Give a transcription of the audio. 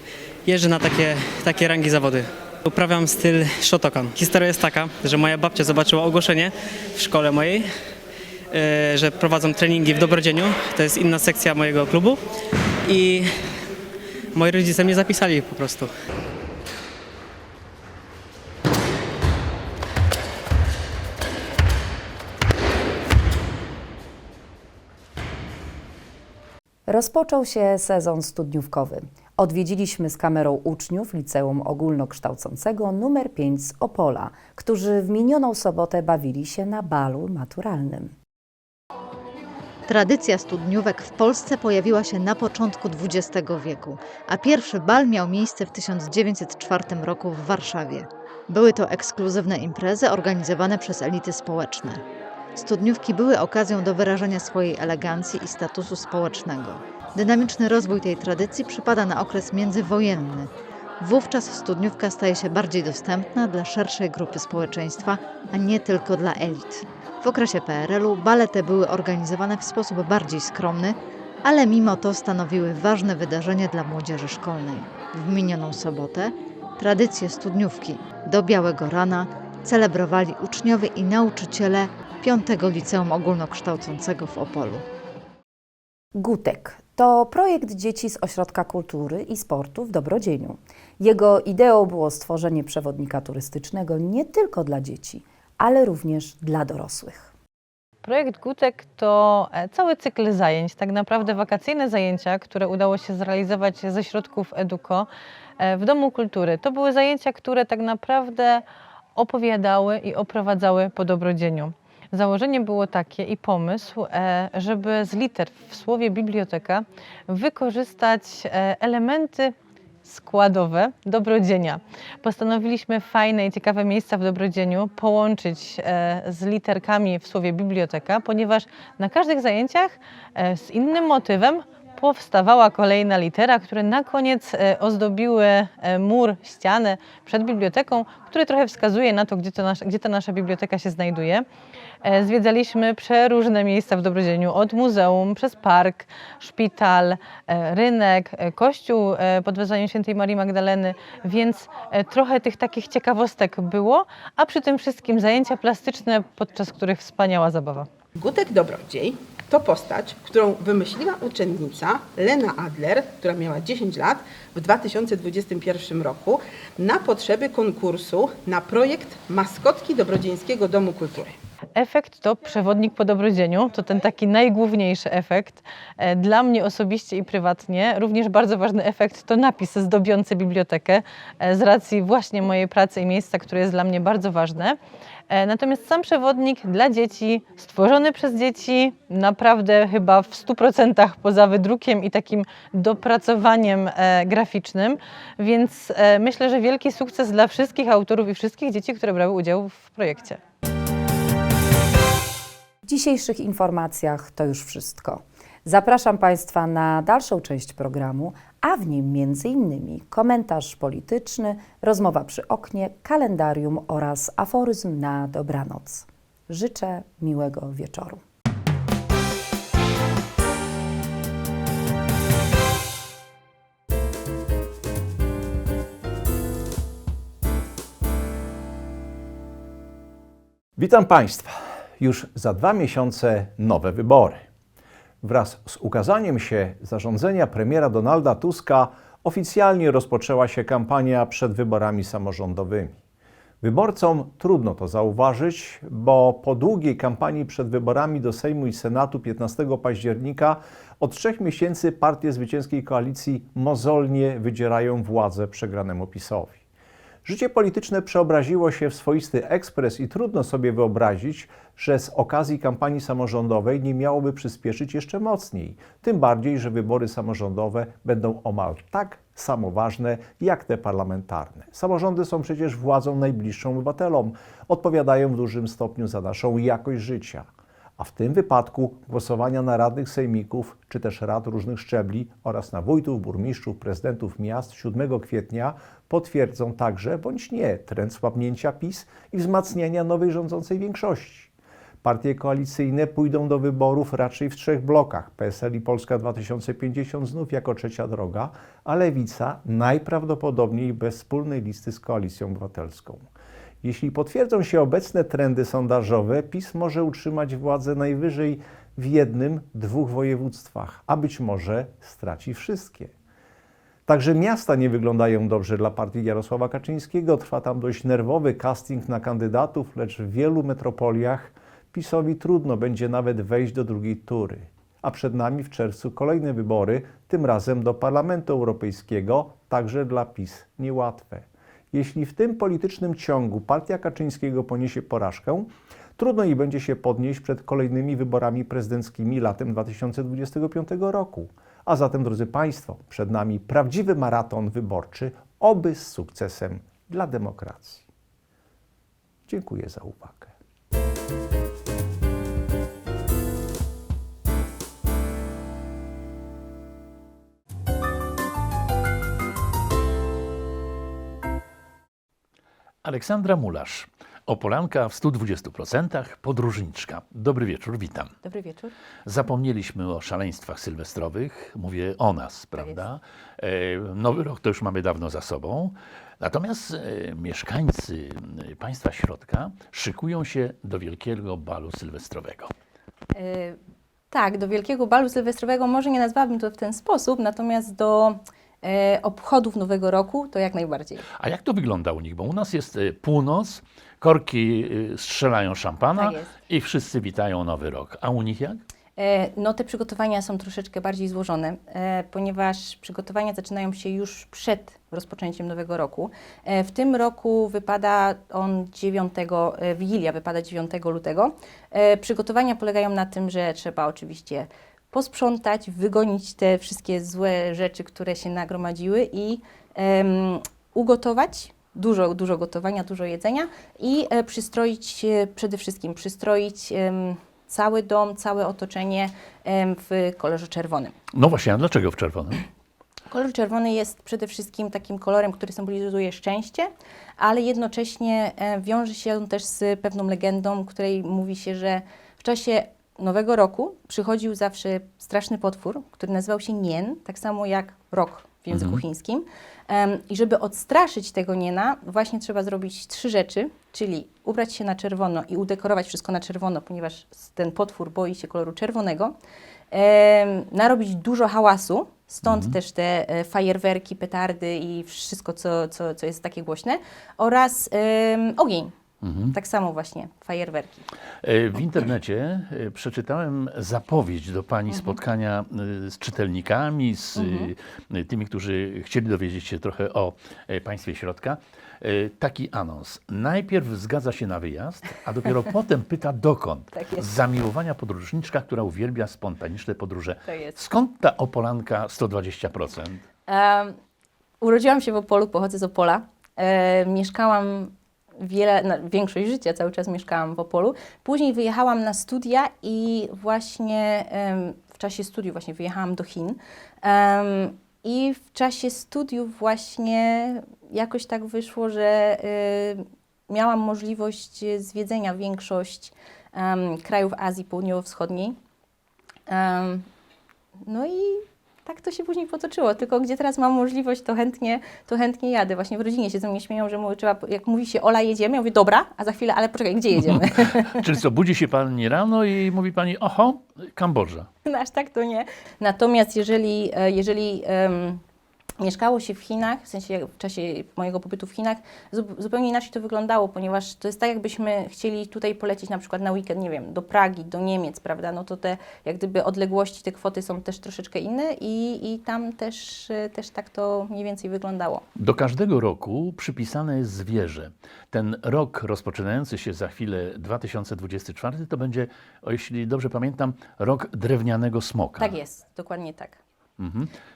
jeżdżę na takie, takie rangi zawody. Uprawiam styl Shotokan. Historia jest taka, że moja babcia zobaczyła ogłoszenie w szkole mojej, e, że prowadzą treningi w Dobrodzieniu. To jest inna sekcja mojego klubu i moi rodzice mnie zapisali po prostu. Rozpoczął się sezon studniówkowy. Odwiedziliśmy z kamerą uczniów Liceum Ogólnokształcącego nr 5 z Opola, którzy w minioną sobotę bawili się na balu maturalnym. Tradycja studniówek w Polsce pojawiła się na początku XX wieku, a pierwszy bal miał miejsce w 1904 roku w Warszawie. Były to ekskluzywne imprezy organizowane przez elity społeczne. Studniówki były okazją do wyrażania swojej elegancji i statusu społecznego. Dynamiczny rozwój tej tradycji przypada na okres międzywojenny. Wówczas studniówka staje się bardziej dostępna dla szerszej grupy społeczeństwa, a nie tylko dla elit. W okresie PRL-u bale te były organizowane w sposób bardziej skromny, ale mimo to stanowiły ważne wydarzenie dla młodzieży szkolnej. W minioną sobotę tradycje studniówki do białego rana celebrowali uczniowie i nauczyciele 5 Liceum Ogólnokształcącego w Opolu. Gutek to projekt dzieci z Ośrodka Kultury i Sportu w Dobrodzieniu. Jego ideą było stworzenie przewodnika turystycznego nie tylko dla dzieci, ale również dla dorosłych. Projekt Gutek to e, cały cykl zajęć, tak naprawdę wakacyjne zajęcia, które udało się zrealizować ze środków Educo e, w Domu Kultury. To były zajęcia, które tak naprawdę opowiadały i oprowadzały po dobrodzieniu. Założenie było takie i pomysł, e, żeby z liter w słowie biblioteka wykorzystać e, elementy składowe dobrodzienia. Postanowiliśmy fajne i ciekawe miejsca w dobrodzieniu połączyć e, z literkami w słowie biblioteka, ponieważ na każdych zajęciach z innym motywem powstawała kolejna litera, które na koniec e, ozdobiły e, mur, ścianę przed biblioteką, który trochę wskazuje na to, gdzie, to nasz, gdzie ta nasza biblioteka się znajduje. E, Zwiedzaliśmy przeróżne miejsca w Dobrodzieniu, od muzeum, przez park, szpital, rynek, kościół pod wezwaniem świętej Marii Magdaleny, więc trochę tych takich ciekawostek było, a przy tym wszystkim zajęcia plastyczne, podczas których wspaniała zabawa. Gutek Dobrodziej to postać, którą wymyśliła uczennica Lena Adler, która miała 10 lat w 2021 roku na potrzeby konkursu na projekt Maskotki Dobrodzieńskiego Domu Kultury. Efekt to przewodnik po dobrodzieniu, to ten taki najgłówniejszy efekt. E, Dla mnie osobiście i prywatnie również bardzo ważny efekt to napis zdobiący bibliotekę e, z racji właśnie mojej pracy i miejsca, które jest dla mnie bardzo ważne. E, Natomiast sam przewodnik dla dzieci, stworzony przez dzieci, naprawdę chyba w 100% poza wydrukiem i takim dopracowaniem graficznym, więc myślę, że wielki sukces dla wszystkich autorów i wszystkich dzieci, które brały udział w projekcie. Dzisiejszych informacjach to już wszystko. Zapraszam Państwa na dalszą część programu, a w nim m.in. komentarz polityczny, rozmowa przy oknie, kalendarium oraz aforyzm na dobranoc. Życzę miłego wieczoru. Witam Państwa. Już za dwa miesiące nowe wybory. Wraz z ukazaniem się zarządzenia premiera Donalda Tuska oficjalnie rozpoczęła się kampania przed wyborami samorządowymi. Wyborcom trudno to zauważyć, bo po długiej kampanii przed wyborami do Sejmu i Senatu 15 października od trzech miesięcy partie zwycięskiej koalicji mozolnie wydzierają władzę przegranemu PiSowi. Życie polityczne przeobraziło się w swoisty ekspres i trudno sobie wyobrazić, że z okazji kampanii samorządowej nie miałoby przyspieszyć jeszcze mocniej. Tym bardziej, że wybory samorządowe będą omal tak samo ważne jak te parlamentarne. Samorządy są przecież władzą najbliższą obywatelom, odpowiadają w dużym stopniu za naszą jakość życia. A w tym wypadku głosowania na radnych sejmików czy też rad różnych szczebli oraz na wójtów, burmistrzów, prezydentów miast 7 kwietnia potwierdzą także bądź nie trend słabnięcia PiS i wzmacniania nowej rządzącej większości. Partie koalicyjne pójdą do wyborów raczej w trzech blokach. PSL i Polska 2050 znów jako trzecia droga, a Lewica najprawdopodobniej bez wspólnej listy z Koalicją Obywatelską. Jeśli potwierdzą się obecne trendy sondażowe, PiS może utrzymać władzę najwyżej w jednym, dwóch województwach, a być może straci wszystkie. Także miasta nie wyglądają dobrze dla partii Jarosława Kaczyńskiego. Trwa tam dość nerwowy casting na kandydatów, lecz w wielu metropoliach PiSowi trudno będzie nawet wejść do drugiej tury. A przed nami w czerwcu kolejne wybory, tym razem do Parlamentu Europejskiego, także dla PiS niełatwe. Jeśli w tym politycznym ciągu partia Kaczyńskiego poniesie porażkę, trudno jej będzie się podnieść przed kolejnymi wyborami prezydenckimi latem 2025 roku. A zatem, drodzy Państwo, przed nami prawdziwy maraton wyborczy, oby z sukcesem dla demokracji. Dziękuję za uwagę. Aleksandra Mularz, Opolanka w 120%, podróżniczka. Dobry wieczór, witam. Dobry wieczór. Zapomnieliśmy o szaleństwach sylwestrowych, mówię o nas, prawda? E, Nowy rok to już mamy dawno za sobą. Natomiast e, mieszkańcy e, państwa środka szykują się do wielkiego balu sylwestrowego. Tak, do wielkiego balu sylwestrowego może nie nazwałabym to w ten sposób, natomiast do obchodów Nowego Roku to jak najbardziej. A jak to wygląda u nich? Bo u nas jest e, północ, korki e, strzelają szampana Tak i wszyscy witają Nowy Rok. A u nich jak? E, No te przygotowania są troszeczkę bardziej złożone, e, ponieważ przygotowania zaczynają się już przed rozpoczęciem nowego roku. E, W tym roku wypada on 9, e, Wigilia wypada 9 lutego. E, Przygotowania polegają na tym, że trzeba oczywiście posprzątać, wygonić te wszystkie złe rzeczy, które się nagromadziły i em, ugotować. Dużo, dużo gotowania, dużo jedzenia i e, przystroić, e, przede wszystkim przystroić em, cały dom, całe otoczenie em, w kolorze czerwonym. No właśnie, a dlaczego w czerwonym? Kolor czerwony jest przede wszystkim takim kolorem, który symbolizuje szczęście, ale jednocześnie e, wiąże się on też z pewną legendą, której mówi się, że w czasie Nowego Roku przychodził zawsze straszny potwór, który nazywał się Nien, tak samo jak rok w języku Mhm. chińskim. Em, I żeby odstraszyć tego Niena, właśnie trzeba zrobić trzy rzeczy, czyli ubrać się na czerwono i udekorować wszystko na czerwono, ponieważ ten potwór boi się koloru czerwonego, em, narobić dużo hałasu, stąd Mhm. też te e, fajerwerki, petardy i wszystko, co, co, co jest takie głośne, oraz ogień. Mhm. Tak samo właśnie, fajerwerki. E, W internecie e, przeczytałem zapowiedź do Pani Mhm. spotkania e, z czytelnikami, z Mhm. tymi, którzy chcieli dowiedzieć się trochę o państwie środka. Taki anons. Najpierw zgadza się na wyjazd, a dopiero potem pyta dokąd. Tak jest. Z zamiłowania podróżniczka, która uwielbia spontaniczne podróże. Skąd ta opolanka 120%? Em, urodziłam się w Opolu, pochodzę z Opola. E, mieszkałam wiele, no, większość życia cały czas mieszkałam w Opolu. Później wyjechałam na studia i właśnie w czasie studiów właśnie wyjechałam do Chin. I w czasie studiów właśnie jakoś tak wyszło, że y, miałam możliwość zwiedzenia większość krajów Azji Południowo-Wschodniej. No i tak to się później potoczyło. Tylko gdzie teraz mam możliwość, to chętnie, to chętnie jadę. Właśnie w rodzinie się ze mnie śmieją, że mówię, trzeba, jak mówi się Ola jedziemy, ja mówię dobra, a za chwilę, ale poczekaj, gdzie jedziemy? Czyli co, budzi się pani rano i mówi pani, oho, Kambodża. No aż tak to nie. Natomiast jeżeli, e, jeżeli em, mieszkało się w Chinach, w sensie w czasie mojego pobytu w Chinach, zu- zupełnie inaczej to wyglądało, ponieważ to jest tak, jakbyśmy chcieli tutaj polecieć na przykład na weekend, nie wiem, do Pragi, do Niemiec, prawda? No to te jak gdyby odległości, te kwoty są też troszeczkę inne i, i tam też, też tak to mniej więcej wyglądało. Do każdego roku przypisane jest zwierzę. Ten rok rozpoczynający się za chwilę 2024 to będzie, jeśli dobrze pamiętam, rok drewnianego smoka. Tak jest, dokładnie tak. Mhm.